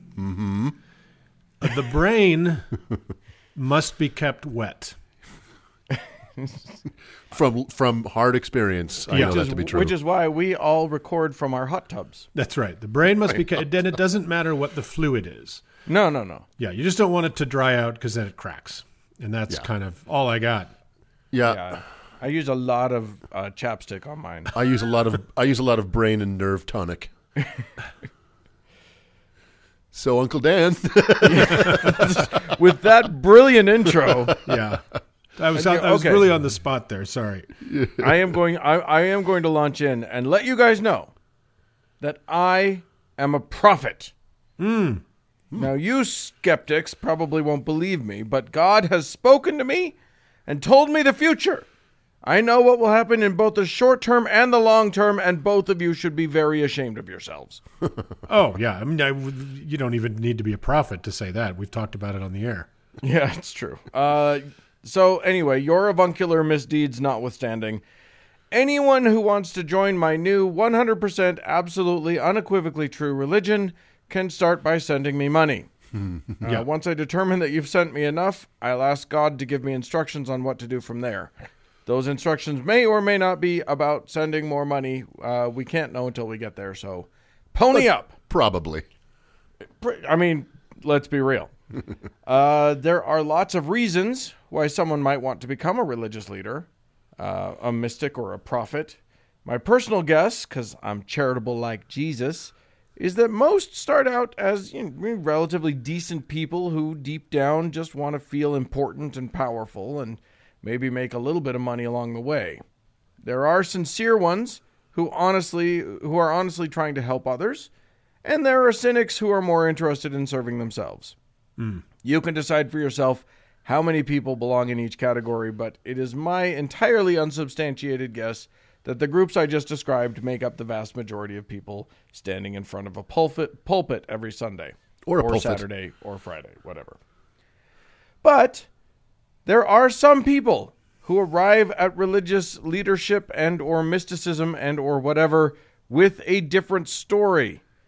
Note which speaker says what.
Speaker 1: Mm-hmm. The brain must be kept wet.
Speaker 2: From from hard experience, I
Speaker 1: Yeah.
Speaker 2: know
Speaker 1: Which
Speaker 2: that to be
Speaker 3: is,
Speaker 2: true.
Speaker 3: which is why we all record from our hot tubs.
Speaker 1: That's right. The brain must be kept. Then it doesn't matter what the fluid is.
Speaker 3: No, no, no.
Speaker 1: Yeah, you just don't want it to dry out because then it cracks. And that's kind of all I got.
Speaker 2: yeah,
Speaker 3: Yeah. I use a lot of uh, chapstick on mine.
Speaker 2: I use a lot of I use a lot of brain and nerve tonic. so Uncle Dan,
Speaker 3: With that brilliant intro,
Speaker 1: Yeah. I was,
Speaker 3: Okay,
Speaker 1: I was
Speaker 3: okay.
Speaker 1: really on the spot there. Sorry.
Speaker 3: I am going. I, I am going to launch in and let you guys know that I am a prophet. Hmm. Hmm. Now, you skeptics probably won't believe me, but God has spoken to me and told me the future. I know what will happen in both the short term and the long term, and both of you should be very ashamed of yourselves.
Speaker 1: Oh, yeah. I mean, I, you don't even need to be a prophet to say that. We've talked about it on the air.
Speaker 3: Yeah, it's true. Uh, so anyway, your avuncular misdeeds notwithstanding, anyone who wants to join my new 100% absolutely unequivocally true religion can start by sending me money. Uh, Once I determine that you've sent me enough, I'll ask God to give me instructions on what to do from there. Those instructions may or may not be about sending more money. Uh, we can't know until we get there. So, pony up.
Speaker 2: probably.
Speaker 3: I mean, let's be real. uh, there are lots of reasons why someone might want to become a religious leader, uh, a mystic, or a prophet. My personal guess, because I'm charitable like Jesus, is that most start out as you know, relatively decent people who deep down just want to feel important and powerful and maybe make a little bit of money along the way. There are sincere ones who honestly who are honestly trying to help others, and there are cynics who are more interested in serving themselves. Hmm. You can decide for yourself how many people belong in each category, but it is my entirely unsubstantiated guess that the groups I just described make up the vast majority of people standing in front of a pulpit, pulpit every Sunday
Speaker 2: Or a pulpit.
Speaker 3: Saturday or Friday, whatever. But there are some people who arrive at religious leadership and or mysticism and or whatever with a different story.